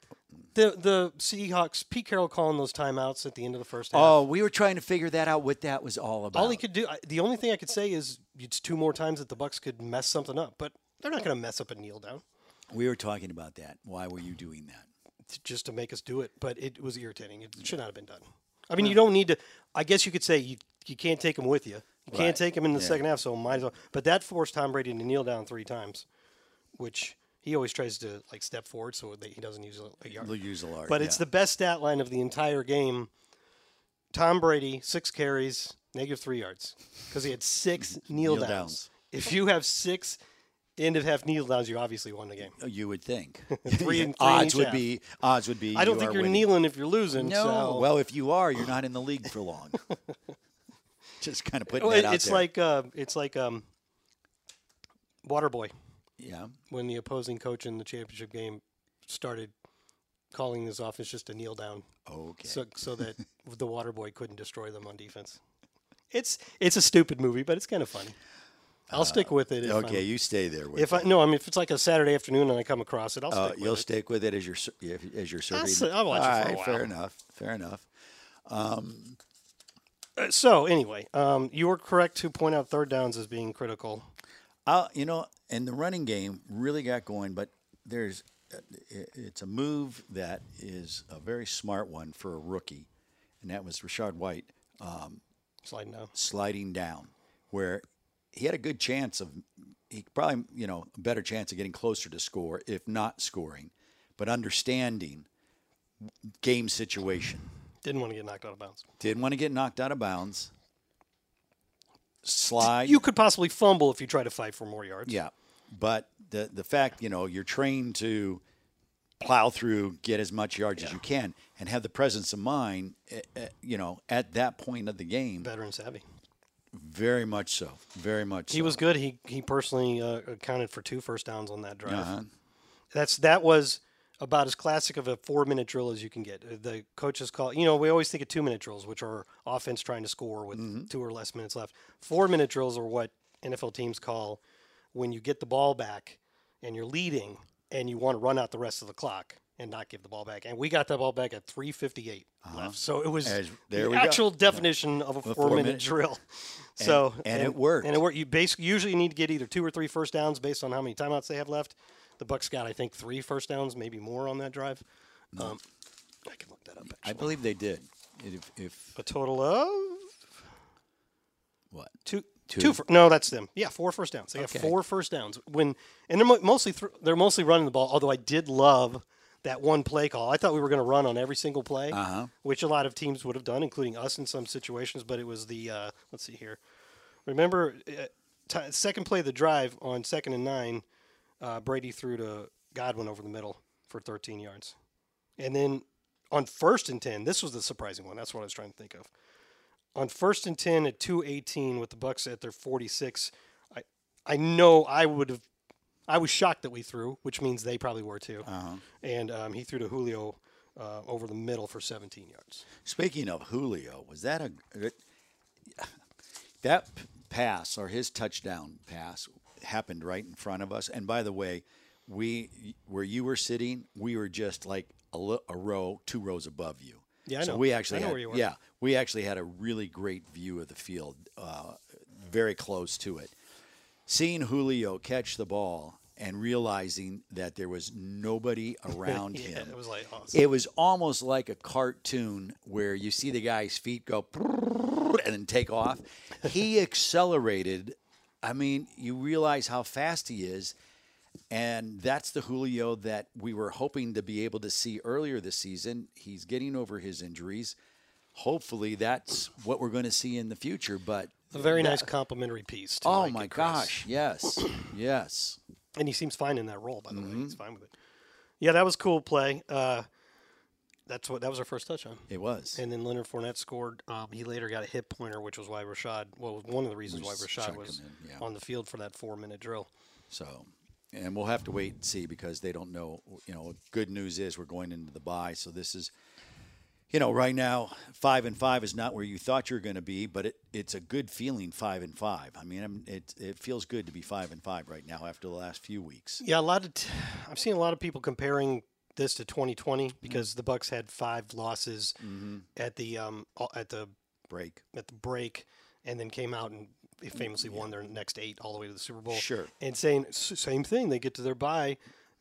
The the Seahawks, Pete Carroll calling those timeouts at the end of the first half. Oh, we were trying to figure that out what that was all about. All he could do, I- the only thing I could say is it's two more times that the Bucks could mess something up, but they're not going to mess up a kneel down. we were talking about that. Why were you doing that? t- just to make us do it, but it was irritating. It should not have been done. I mean, you don't need to. I guess you could say you you can't take them with you. You Right. can't take them in the second half, so might as well. But that forced Tom Brady to kneel down three times, which he always tries to like step forward so that he doesn't use a, a yard. They'll use a large. But it's the best stat line of the entire game. Tom Brady, six carries, negative three yards, because he had six kneel, Kneel downs. downs. If you have six end of half kneel downs, you obviously won the game. the you would think Three and- three odds each would half. be odds would be. I don't you think are you're winning. kneeling if you're losing. No. so. Well, if you are, you're not in the league for long. Just kind of putting Well, that it- out it's there. like uh, it's like um, Waterboy yeah. when the opposing coach in the championship game started calling his offense just to kneel down, Okay. so so that the Waterboy couldn't destroy them on defense. It's it's a stupid movie, but it's kind of funny. I'll stick with it. If Uh, okay, I'm- you stay there. With if it. I no, I mean if it's like a Saturday afternoon and I come across it, I'll Uh, stick with you'll it. stick with it as your sur- if- as your survey. s- I'll watch it for a Fair while. enough. Fair enough. Uh, so anyway, um, you were correct to point out third downs as being critical. i you know, and the running game really got going, but there's it- it's a move that is a very smart one for a rookie, and that was Rashard White Slide now. sliding down, where he had a good chance of he probably you know a better chance of getting closer to score if not scoring, but understanding game situation. Didn't want to get knocked out of bounds. Didn't want to get knocked out of bounds. Slide. You could possibly fumble if you try to fight for more yards. Yeah. But the the fact, you know, you're trained to plow through, get as much yards as you can, and have the presence of mind, eh, eh, you know, at that point of the game. Veteran savvy. Very much so. Very much. uh, He so. was good. He he personally uh, accounted for two first downs on that drive. Uh-huh. That's that was about as classic of a four minute drill as you can get. Uh, The coaches call you know we always think of two minute drills, which are offense trying to score with Mm-hmm. two or less minutes left. Four minute drills are what NFL teams call when you get the ball back and you're leading and you want to run out the rest of the clock and not give the ball back. And we got that ball back at 3:58 left, so it was Uh-huh. As- there the we go. actual definition of a four, minute, four-minute- drill. So and it worked. And it worked. You basically usually need to get either two or three first downs based on how many timeouts they have left. The Bucks got, I think, three first downs, maybe more on that drive. Um, I can look that up. I Actually. believe they did. If, if A total of what? two, Two. two. fir- no, that's them. Yeah, four first downs. They Okay. got four first downs. When and they're mo- mostly thr they're mostly running the ball. Although I did love that one play call. I thought we were going to run on every single play, Uh-huh. which a lot of teams would have done, including us in some situations. But it was the uh, let's see here. Remember, uh, ti second play of the drive on second and nine, uh, Brady threw to Godwin over the middle for 13 yards, and then on first and ten, this was the surprising one. That's what I was trying to think of. On first and ten at 218 with the Bucks at their 46, I I know I would have. I was shocked that we threw, which means they probably were too. Uh-huh. And um, he threw to Julio uh, over the middle for 17 yards. Speaking of Julio, was that a that p- pass or his touchdown pass happened right in front of us? And by the way, we where you were sitting, we were just like a, li- a row, two rows above you. Yeah, I so know. we I actually know had, where you were. yeah, we actually had a really great view of the field, uh, very close to it. Seeing Julio catch the ball and realizing that there was nobody around Yeah, him it was like awesome. it was almost like a cartoon where you see the guy's feet go and then take off. He accelerated. I mean, you realize how fast he is. And that's the Julio that we were hoping to be able to see earlier this season. He's getting over his injuries. Hopefully, that's what we're going to see in the future. But a very nice complimentary piece. To oh Mike my and Chris. gosh, yes, yes. and he seems fine in that role. By the way, Mm-hmm. he's fine with it. Yeah, that was cool play. Uh, that's what that was our first touchdown. It was. And then Leonard Fournette scored. Um, he later got a hit pointer, which was why Rashad. Well, one of the reasons why just Rashad chucked was him in, yeah. on the field for that four-minute drill. So, and we'll have to wait and see because they don't know. You know, good news is we're going into the bye. So this is, you know, right now five and five is not where you thought you were going to be, but it, it's a good feeling five and five. I mean, I'm, it it feels good to be five and five right now after the last few weeks. Yeah, a lot of. T- I've seen a lot of people comparing this to 2020 because Mm-hmm. the Bucks had five losses at the um au- at the Break. at the break, and then came out and they famously won their next eight all the way to the Super Bowl. Sure. And saying s- same thing, they get to their bye